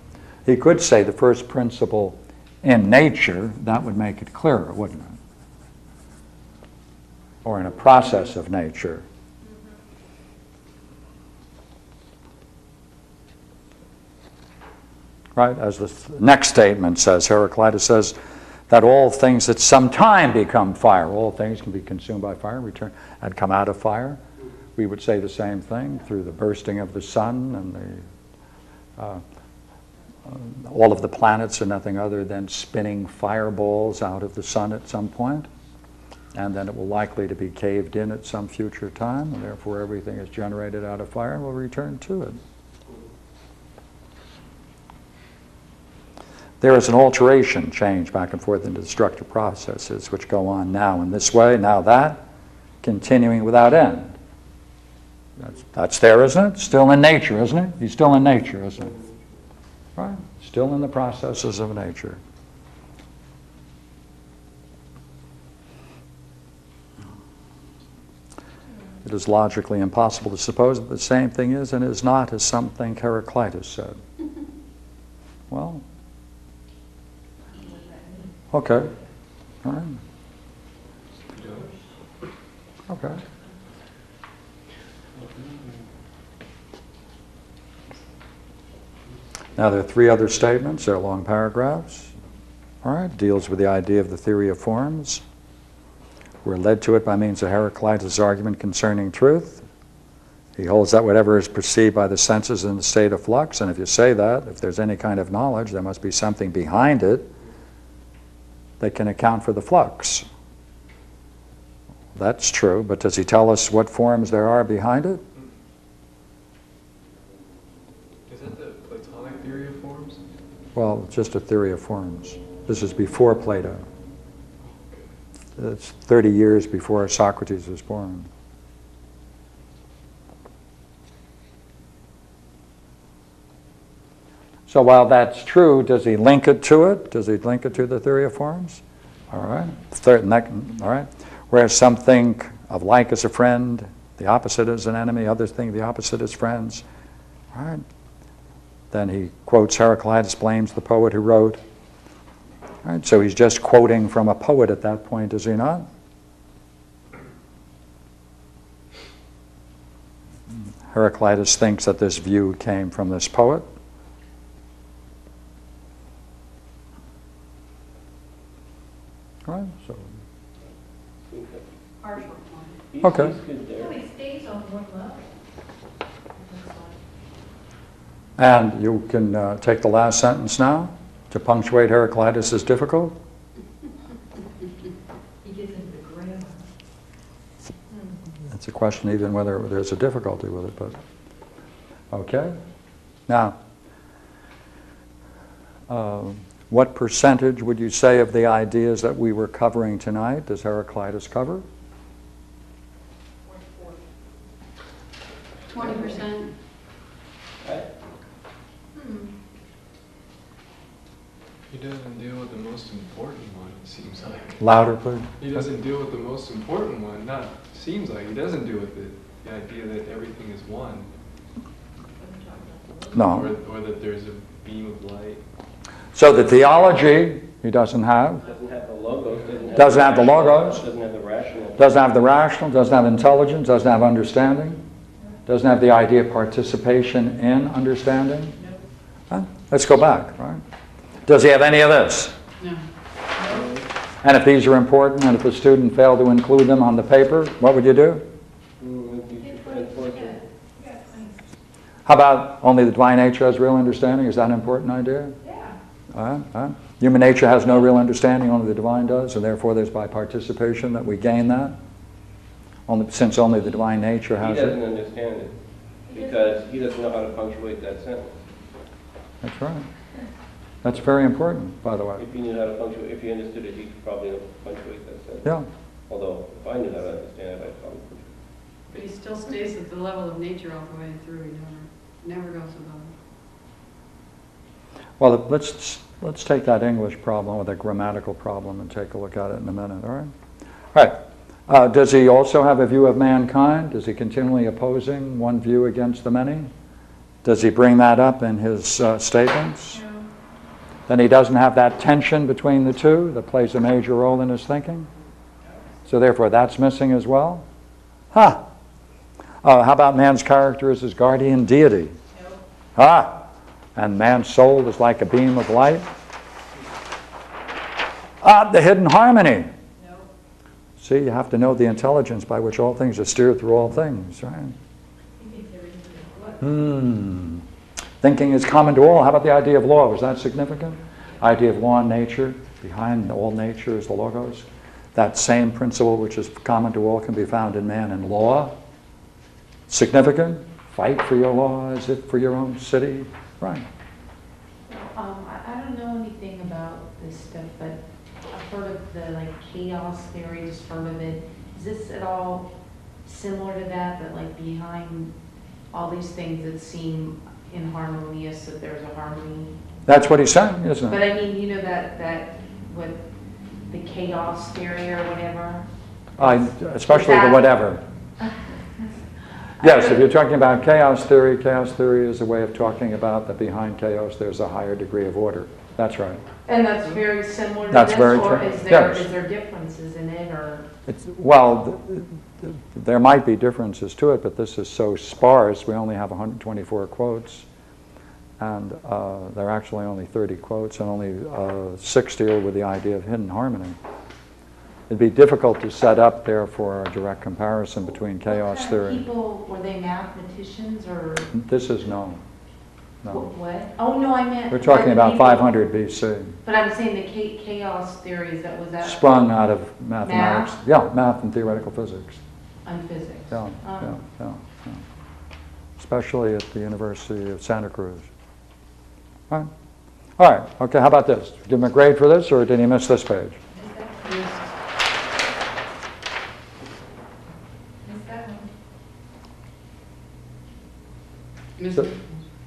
He could say the first principle in nature, that would make it clearer, wouldn't it? Or in a process of nature. Right, as the next statement says, Heraclitus says that all things that sometime become fire, all things can be consumed by fire, and return, and come out of fire. We would say the same thing through the bursting of the sun and the uh, all of the planets are nothing other than spinning fireballs out of the sun at some point, and then it will likely to be caved in at some future time, and therefore everything is generated out of fire and will return to it. There is an alteration, change back and forth into destructive processes which go on now in this way, now that, continuing without end. That's, that's there, isn't it? Still in nature, isn't it? He's still in nature, isn't it? Right? Still in the processes of nature. It is logically impossible to suppose that the same thing is and is not as some think Heraclitus said. Well, okay. All right. Okay. Now, there are three other statements, they're long paragraphs. All right, deals with the idea of the theory of forms. We're led to it by means of Heraclitus' argument concerning truth. He holds that whatever is perceived by the senses is in a state of flux, and if you say that, if there's any kind of knowledge, there must be something behind it that can account for the flux. That's true, but does he tell us what forms there are behind it? Is that the Platonic theory of forms? Well, just a theory of forms. This is before Plato. It's 30 years before Socrates was born. So while that's true, does he link it to it? Does he link it to the theory of forms? All right. Third, nec- all right. Whereas some think of like as a friend, the opposite as an enemy, others think the opposite as friends. All right. Then he quotes Heraclitus, blames the poet who wrote. All right, so he's just quoting from a poet at that point, is he not? Heraclitus thinks that this view came from this poet. Right, so, Partial one. He's- Okay. he's good there. No, he stays on one level. and you can uh, take the last sentence now. To punctuate Heraclitus is difficult. He gets into the grammar. It's a question even whether there's a difficulty with it, but, okay. Now, um, what percentage would you say of the ideas that we were covering tonight does Heraclitus cover? Twenty percent? I- He doesn't deal with the most important one, it seems like. Louder, please. He doesn't deal with the most important one, not, seems like, he doesn't deal with the, the idea that everything is one. No. Or, or that there's a beam of light. So the theology, he doesn't have, Doesn't have the logos, doesn't have. Doesn't have the rational- logos. Doesn't have the rational. doesn't have the rational, doesn't have intelligence, doesn't have understanding, doesn't have the idea of participation in understanding. Huh? Let's go back, right? Does he have any of this? No. And if these are important, and if the student failed to include them on the paper, what would you do? It'd be unfortunate. How about only the divine nature has real understanding? Is that an important idea? Yeah. Uh, uh, Human nature has no real understanding, only the divine does, and therefore there's by participation that we gain that? Only, since only the divine nature has it. He doesn't it? understand it, because he doesn't know how to punctuate that sentence. That's right. That's very important, by the way. If he knew how to punctuate, if he understood it, he could probably punctuate that sentence. Yeah, Although, if I knew how to understand it, I'd probably. But he still stays at the level of nature all the way through, he never, never goes above. Well, let's, let's take that English problem with a grammatical problem and take a look at it in a minute, all right? All right. Uh, does he also have a view of mankind? Is he continually opposing one view against the many? Does he bring that up in his uh, statements? Then he doesn't have that tension between the two that plays a major role in his thinking? So therefore, that's missing as well? Huh. Uh, how about man's character as his guardian deity? Ah, and man's soul is like a beam of light. Ah, the hidden harmony. No. See, you have to know the intelligence by which all things are steered through all things, right? He thinks everything's what? Hmm. Thinking is common to all. How about the idea of law? Was that significant? Idea of law and nature. Behind all nature is the logos. That same principle, which is common to all, can be found in man and law. Significant? Fight for your law as if for your own city. Right. Um, I, I don't know anything about this stuff, but I've heard of the like chaos theory, just heard of it. Is this at all similar to that, that like behind all these things that seem inharmonious, that there's a harmony? That's what he's saying, isn't it? But? I mean, you know, that, that, with the chaos theory or whatever? I, especially the whatever. Yes, if you're talking about chaos theory, chaos theory is a way of talking about that behind chaos there's a higher degree of order. That's right. And that's very similar to That's this, very or true. is there, Yes. is there differences in it, or? It's, well, th- th- there might be differences to it, but this is so sparse, we only have 124 quotes. And uh, there are actually only 30 quotes, and only uh, six deal with the idea of hidden harmony. It'd be difficult to set up, therefore, a direct comparison between chaos What kind of theory. people, were they mathematicians, or This is no, no. what? Oh, no, I meant. We're talking about people- 500 BC, But I'm saying the chaos theories, that was that? sprung out of mathematics. Math? Yeah, math and theoretical physics. On physics? Yeah, Oh. yeah, yeah, yeah. Especially at the University of Santa Cruz. All right, all right, okay, how about this? Give him a grade for this, or did he miss this page? Missed that one. Miss- So-